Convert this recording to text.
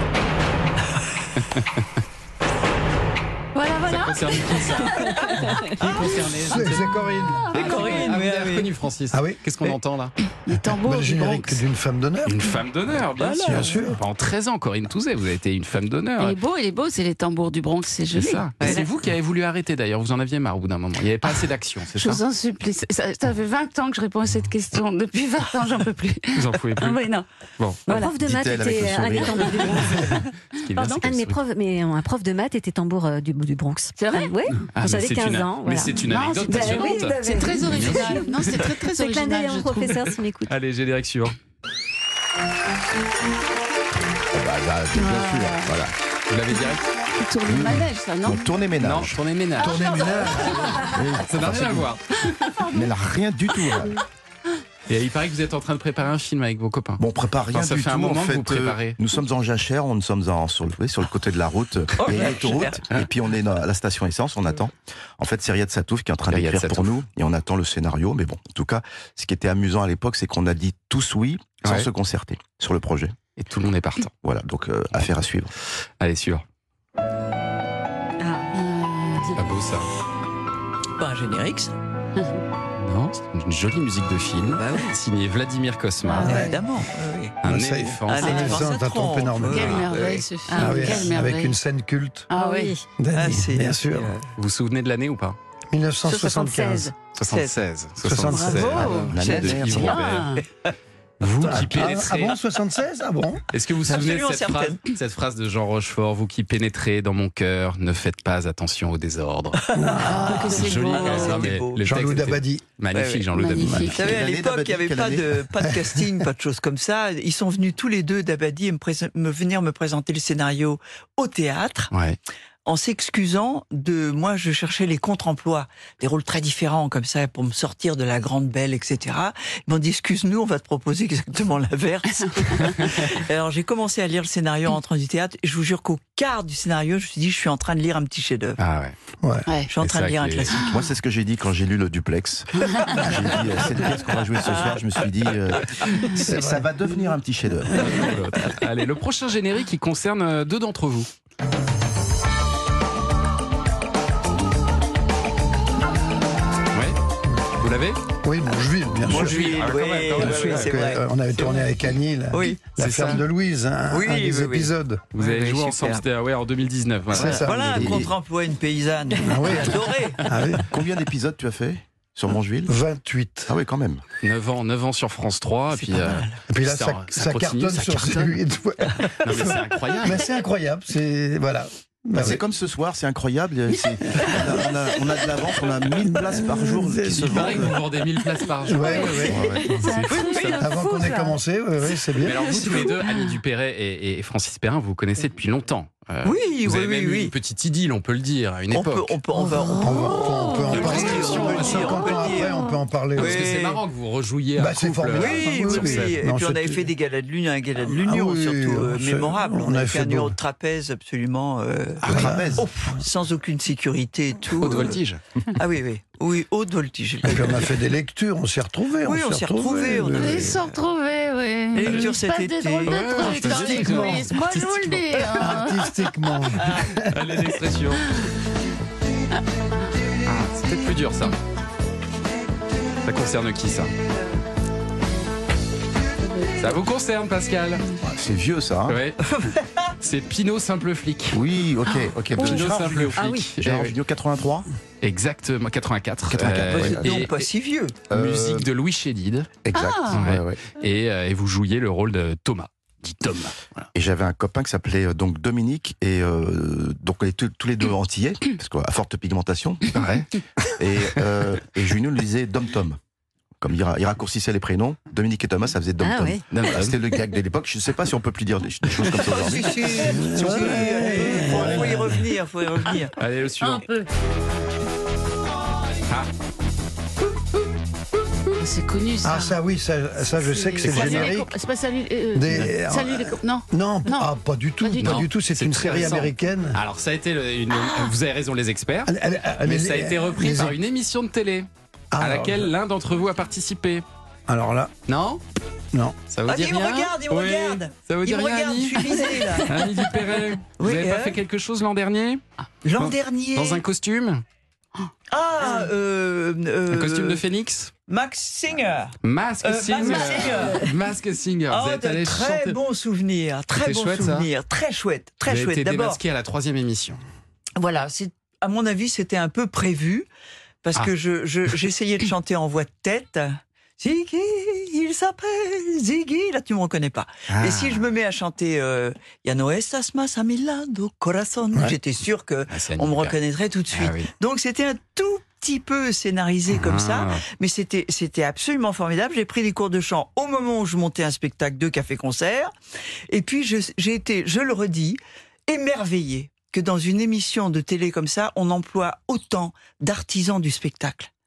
Voilà, Ça voilà. concerne qui ça Qui est concerné C'est c'est Corinne. Ah, Corinne, ah, vous oui, avez oui. reconnu Francis. Ah oui Qu'est-ce qu'on entend là Les tambours Bah, le du Bronx. générique d'une femme d'honneur. Une femme d'honneur, bien Voilà. sûr. Bien sûr. En 13 ans, Corinne Touzet, vous avez été une femme Il d'honneur. est beau, il est beau, c'est les tambours du Bronx, c'est C'est joli. ça. Et C'est vous qui avez voulu arrêter d'ailleurs. Vous en aviez marre au bout d'un moment. Il n'y avait pas assez d'action, c'est Ah. Je ça vous en supplie. Ça, ça fait 20 ans que je réponds à cette question. Depuis 20 ans, j'en peux plus. Vous en pouvez plus. Ah oui, non. Bon, Mon Voilà. prof de maths Dit-elle avec était le un des sourire. tambours du Bronx. ce qui est bien, Pardon c'est Un que de mes profs, mais un prof de maths était tambour euh, du, du Bronx. C'est vrai Oui, Ah, mais j'avais c'est 15 une- ans. Mais voilà. c'est une Non, anecdote c'est- bah oui, passionnante. bah oui. C'est très original. Non, c'est très très C'est clin original, d'œil je au trouve. professeur si on écoute. Allez, générique suivant. Bah, bah, bien sûr. Voilà. Vous l'avez direct Tourner le manège, ça, non Donc, tournez Non, ménage. Ah, je tournais ménage. Tournée ménage. Ça n'a rien à voir. Mais là, rien du tout. là. Et il paraît que vous êtes en train de préparer un film avec vos copains. Bon, on prépare rien Enfin, ça du fait tout. un moment en que fait, euh, vous préparez. nous sommes en jachère, on nous sommes en, sur, le, oui, sur le côté de la route, Oh, et jachère. l'autoroute, et puis on est dans- à la station essence, on attend. En fait, c'est Riyad Satouf qui est en train Riyad d'écrire pour Sattouf. nous, et on attend le scénario. Mais bon, en tout cas, ce qui était amusant à l'époque, c'est qu'on a dit tous oui sans Ouais. se concerter sur le projet. Et tout le monde est partant. Voilà, donc euh, affaire à suivre. Allez, suivant. Euh, Pas Ah, beau ça. Pas un générique, ça. Non, c'est une jolie musique de film. Bah oui. Signée Vladimir Kosma. Ah ouais. Évidemment. oui, oui. Un Ça y est. éléphant. Ah, Ça, l'éléphant, ça, ça t'as trompe. trompé énormément. Quelle Ah, merveille ce film, Ah oui, quelle merveille. avec une scène culte Ah oui. Ah, d'Annie, c'est- euh, bien sûr. Vous vous souvenez de l'année ou pas 1975. 76. 76. Bravo. La C'est- mère de c'est- Yves Robert. Ah, Vous Ah, qui ah pénétrez. bon, 76 Ah bon Est-ce que vous vous souvenez de Absolument cette phrase, cette phrase de Jean Rochefort Vous qui pénétrez dans mon cœur, ne faites pas attention au désordre. que c'est C'est joli beau. quand même, hein, mais beau. le Jean-Louis texte était Dabadi. Magnifique, Ouais, ouais. Jean-Louis Dabadi. Magnifique. Vous savez, à Quelle année, l'époque, il n'y Dabadi, avait quelle pas année de, pas de casting, pas de choses comme ça. Ils sont venus tous les deux, Dabadi, et me, prés- me venir me présenter le scénario au théâtre Ouais. en s'excusant de moi, je cherchais les contre-emplois, des rôles très différents comme ça pour me sortir de la grande belle, etc. Ils m'ont dit excuse-nous, on va te proposer exactement l'inverse. Alors j'ai commencé à lire le scénario en rentrant du théâtre. Et je vous jure qu'au quart du scénario, je me suis dit je suis en train de lire un petit chef-d'œuvre. Ah ouais. ouais. Je suis en C'est train de ça lire un qui est- classique. Moi, c'est ce que j'ai dit quand j'ai lu le duplex. j'ai dit, euh, cette pièce qu'on va jouer ce soir, je me suis dit, euh, ça ça va devenir un petit chef-d'œuvre. Allez, le prochain générique, il concerne euh, deux d'entre vous. Ouais. Vous l'avez Oui, Montjuil, bien sûr. Montjuil, Ah, quand oui, même, quand même, oui, ouais, Parce c'est que, vrai. euh, on avait tourné avec Annie la, Oui. la C'est ferme ça. de Louise, hein, un, Oui, un oui, des oui. épisodes. Vous Oui, avez oui, joué super. ensemble, c'était ah ouais, en 2019. voilà. C'est ça. Voilà un Et- contre-emploi, une paysanne. Ah oui. J'ai adoré. Ah oui. Combien d'épisodes tu as fait sur Mongeville 28. Ah oui, quand même. 9 ans, 9 ans sur France 3. Et puis, euh, Et puis là, Ça- ça, ça ça continue, cartonne ça sur cartonne. celui de- Ouais. non, mais c'est incroyable. Mais c'est incroyable. C'est voilà. Bah Bah, c'est oui. comme ce soir, c'est incroyable. euh, c'est- On a, on a- on a de l'avance, on a 1000 places par jour qui se Il paraît que vendent. vous vendez 1000 places par jour. Ouais, ouais, ouais. Ouais, ouais. C'est fou, ça. Avant qu'on ait commencé, oui, oui, c'est bien. Mais alors vous tous les deux, Annie Dupéret et, et Francis Perrin, vous vous connaissez depuis longtemps. Euh, Oui, vous oui, avez même oui, eu oui. une petite idylle, on peut le dire, à une On époque. peut, on peut, on va- on On, peut- va- on peut De en parler. l'inscription, on peut le on dire, 50 on peut ans le dire. après, on on peut en parler. Parce que Oui. c'est marrant que vous rejouiez un Bah, c'est couple. formidable. euh, Oui, Ah, oui, sur oui. scène. Et Non, puis on c'était- avait fait des galas de l'Union, un gala de l'Union Ah oui, surtout euh, on s'est- mémorable. On, on avait avait fait fait Ah un numéro beau. de trapèze absolument euh, Le trapèze. oh, pff, sans aucune sécurité et tout. Haute euh, voltige. Ah oui, oui, oui, haute voltige. Et puis on a fait des lectures, on s'est retrouvés. Oui, on s'est retrouvés, on a- oui. Ils se sont retrouvés, oui. Et Il lecture se cet passe des été. drôles de Ouais, Ah, trucs dans les artistiquement. coulisses. Moi, je vous le dis. hein. Artistiquement. Allez, l'expression. Ah, c'est peut-être plus dur, ça. Ça concerne qui, ça Ça vous concerne, Pascal Ah, C'est vieux ça. hein. Ouais. C'est Pinot Simple Flic. Oui, ok, ok. parce que Pinot Gérard Simple Jugnot- Flic. Ah oui. Gérard Eh oui. Jugnot, 83. Exactement, 84. 84, Euh, ouais, Donc et- pas si vieux. Euh, Musique de Louis Chédid. Exact. Ah. ouais, ouais. Et, euh, et vous jouiez le rôle de Thomas, dit Tom. Et j'avais un copain qui s'appelait euh, donc Dominique et euh, donc on est tous- tous les deux antillais parce qu'à forte pigmentation. Ouais. Et, euh, et Junio le disait Dom Tom. Comme il, ra- il raccourcissait les prénoms, Dominique et Thomas, ça faisait Dom Ah Tom. oui. euh, Voilà, C'était le gag de l'époque. Je ne sais pas si on peut plus dire des, des choses comme ça Oh, si, aujourd'hui. si, si, si, allez, faut, faut y revenir, faut y revenir. Allez, le Un suivant. peu. Ah. C'est connu, ça. Ah, ça, oui, ça, ça je sais que c'est le Salut les générique. copains. C'est pas salut. euh, Des- ah, Salut les copains. Non. Non, Non. ah, pas du tout. Pas du Pas tout. du tout. C'est C'est une très série récent. américaine. Ah. Alors, ça a été le- une- vous avez raison, les experts. Elle- elle- elle- Mais elle- ça a été repris Ah, les- par une émission de télé Ah, à alors, laquelle l'un d'entre vous a participé. Alors là, Non Non. Ça vous Ah, dit il me rien regarde, il me Oui. regarde. Ça vous dit Il me rien, regarde, je Annie Hein, suis visé là. Annie Dupéret, vous Oui, n'avez et pas elle fait quelque chose l'an dernier L'an dernier. Dans un costume Ah, euh, euh, Un costume de phénix Max Singer. Masque Euh, Max Singer Singer. Masque Singer Vous Oh, êtes de allé très chanter. bon souvenir, très C'était bon chouette, ça hein souvenir, très chouette, très Vous avez chouette. été D'abord, démasqué à la troisième émission. voilà, c'est à mon avis, c'était un peu prévu parce Ah. que je je- j'essayais de chanter en voix de tête. Ziggy, il s'appelle Ziggy. Là, tu me reconnais pas. Et si je Ah. me mets à chanter euh, Ya no estas más a mi lado, corazón, Ouais. j'étais sûr que Ah, c'est on me Annie Dupéret. reconnaîtrait tout de suite. Ah oui. Donc c'était un tout petit peu scénarisé comme ça, Ah. mais c'était c'était absolument formidable. J'ai pris des cours de chant au moment où je montais un spectacle de café-concert, et puis je- j'ai été, je le redis, émerveillé que dans une émission de télé comme ça, on emploie autant d'artisans du spectacle,